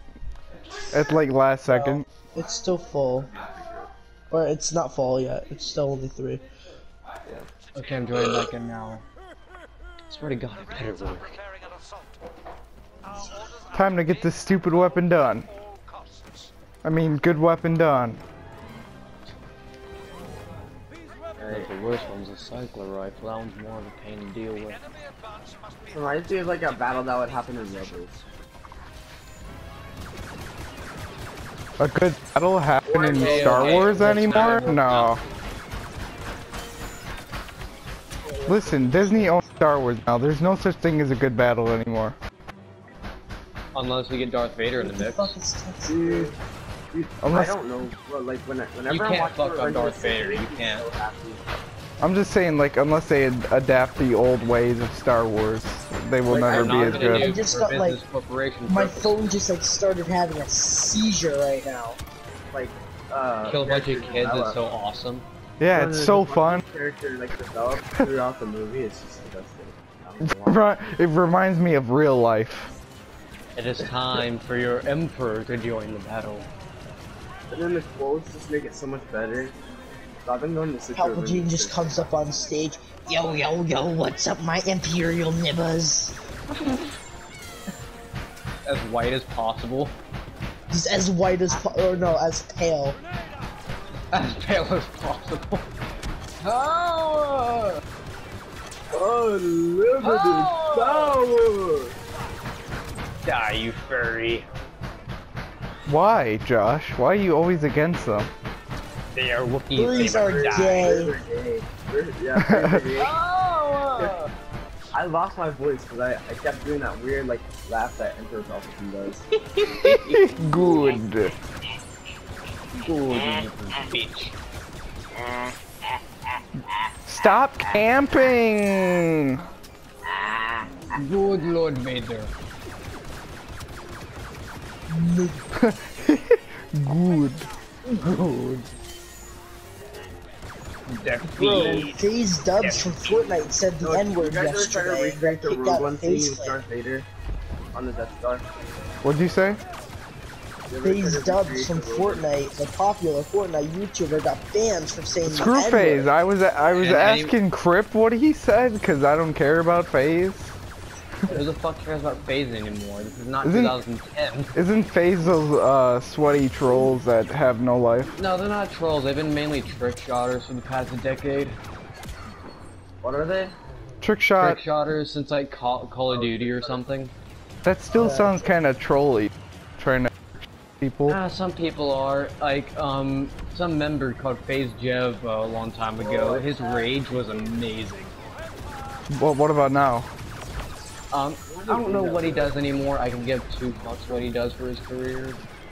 It's like last second. It's still full. Or it's not full yet. It's still only three. Okay, I'm joining back in now. Swear to God, it better work. Preparing an assault. Time to get this stupid weapon done. I mean, good weapon done. But the worst one's a cycler rifle. That one's more of a pain to deal with. Reminds me of like a battle that would happen in Rebels. A good battle happen in Okay, Star okay, Wars let's anymore? No. Listen, Disney owns Star Wars now. There's no such thing as a good battle anymore. Unless we get Darth Vader in the What the mix. fuck is Texas? Dude, dude Unless- I don't know. Well, like when I, whenever You I can't watch fuck the on original Darth Vader, you can't. I'm so happy. I'm just saying, like, unless they ad- adapt the old ways of Star Wars, they will Like, never I'm be as good. I just got, like, My purposes. phone just like started having a seizure right now. Like, uh, Kill a bunch of kids, it's develop. so awesome. Yeah, it's so fun. Character like developed throughout the movie. It's just the best thing. I don't know why. It reminds me of real life. It is time for your emperor to join the battle. And then the quotes just make it so much better. So I've been going to Citrus. Palpatine just comes up on stage. Yo, yo, yo, what's up, my Imperial nibbas? As white as possible. He's as white as, po- or no, as pale. As pale as possible. Ah! Unlimited power. Die, you furry. Why, Josh? Why are you always against them? They are Wookiees. Furries they are must gay. They're gay. They're- Yeah, they're gay. Ah! I lost my voice because I, I kept doing that weird like laugh that Emperor Palpatine does. Good. Good, bitch. Stop camping! Good Lord Vader. Good. Good. Bro, Defeat. FaZe Dubs from Fortnite said the No, N you word guys ever try to yesterday. recreate the Kicked Rogue out One scene FaZe with Darth Vader on the Death Star? What'd you say? You ever try FaZe Dubs from the Fortnite, the popular Fortnite YouTuber, got banned from saying the Screw N-word. FaZe. I was I was And any- asking Crip what he said because I don't care about FaZe. Who the fuck cares about FaZe anymore? This is not Isn't- 2010. Isn't FaZe those uh, sweaty trolls that have no life? No, they're not trolls. They've been mainly trick shotters for the past decade. What are they? Trick shot. Trick shotters since like Call, Call of Duty or something. That still sounds kind of trolly. Trying to people. Ah, some people are like um some member called FaZe Jev uh, a long time ago. His rage was amazing. What what about now? Um, I don't know what he does anymore. I can give two fucks what he does for his career.